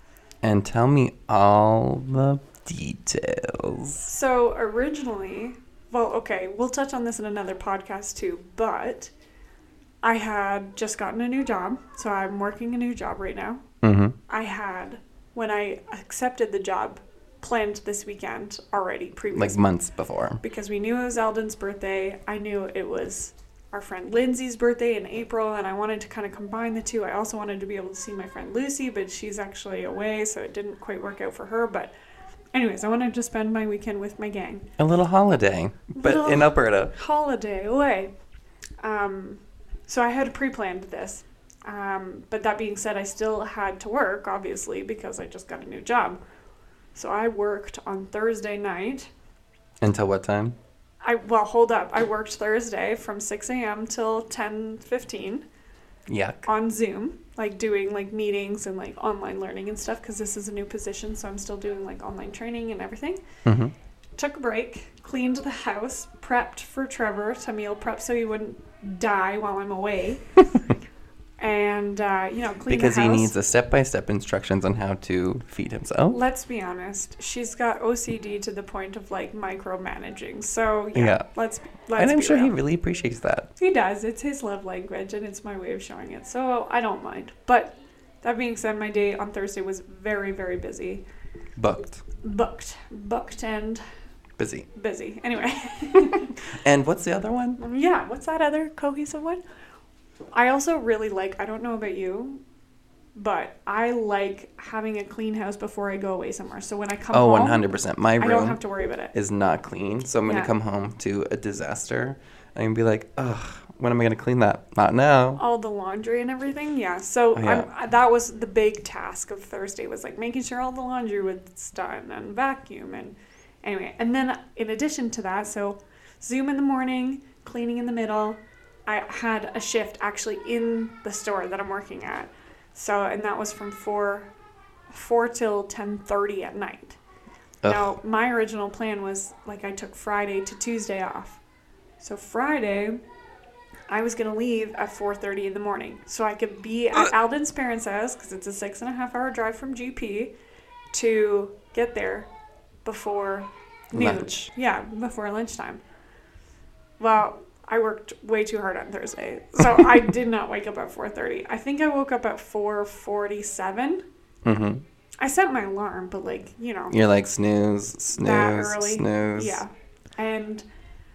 And tell me all the details. So originally, well, okay, we'll touch on this in another podcast too, but I had just gotten a new job. So I'm working a new job right now. Mm-hmm. I had, when I accepted the job, planned this weekend already previously. Like months before. because we knew it was Eldon's birthday. I knew it was our friend Lindsay's birthday in April, and I wanted to kind of combine the two. I also wanted to be able to see my friend Lucy, but she's actually away, so it didn't quite work out for her. But, anyways, I wanted to spend my weekend with my gang A little holiday, but Little- in Alberta. holiday away. Um, so I had pre-planned this. Um, but that being said, I still had to work, obviously, because I just got a new job. So I worked on Thursday night. Until what time? I well, hold up. I worked Thursday from 6 a.m. till 10:15 Yuck. on Zoom, like doing like meetings and like online learning and stuff. Because this is a new position, so I'm still doing like online training and everything. Mm-hmm. took a break, cleaned the house, prepped for Trevor to meal prep so he wouldn't die while I'm away. and, uh, you know, cleaned Because the he house. needs a step by step instructions on how to feed himself. Let's be honest, she's got OCD to the point of like micromanaging. So, yeah, Yeah. let's let's And I'm be sure he real. really appreciates that. He does. It's his love language and it's my way of showing it. So, I don't mind. But that being said, my day on Thursday was very, very busy. Booked. Booked, booked and Busy. busy. Anyway, And what's the other one? Yeah, what's that other cohesive one? I also really like, I don't know about you, but I like having a clean house before I go away somewhere. So when I come Oh, home, 100%. My I don't room have to worry about it. is not clean. So I'm going to Yeah. come home to a disaster. I'm going to be like, ugh, when am I going to clean that? Not now. all the laundry and everything. Yeah. So Oh, I'm- yeah. I- that was the big task of Thursday was like making sure all the laundry was done and vacuum and anyway. And then in addition to that, so Zoom in the morning, cleaning in the middle. I had a shift actually in the store that I'm working at. So and that was from 4 4 till 10:30 at night. Ugh. Now, my original plan was like I took Friday to Tuesday off. So Friday, I was gonna leave at 4:30 in the morning, so I could be at Alden's parents' house because it's a six and a half hour drive from GP to get there before noon. Lunch. Yeah, before lunchtime. Well, I worked way too hard on Thursday, so I did not wake up at 4:30. I think I woke up at 4:47. hmm I set my alarm, but like you know, You're like, snooze, that snooze, early. snooze. Yeah, and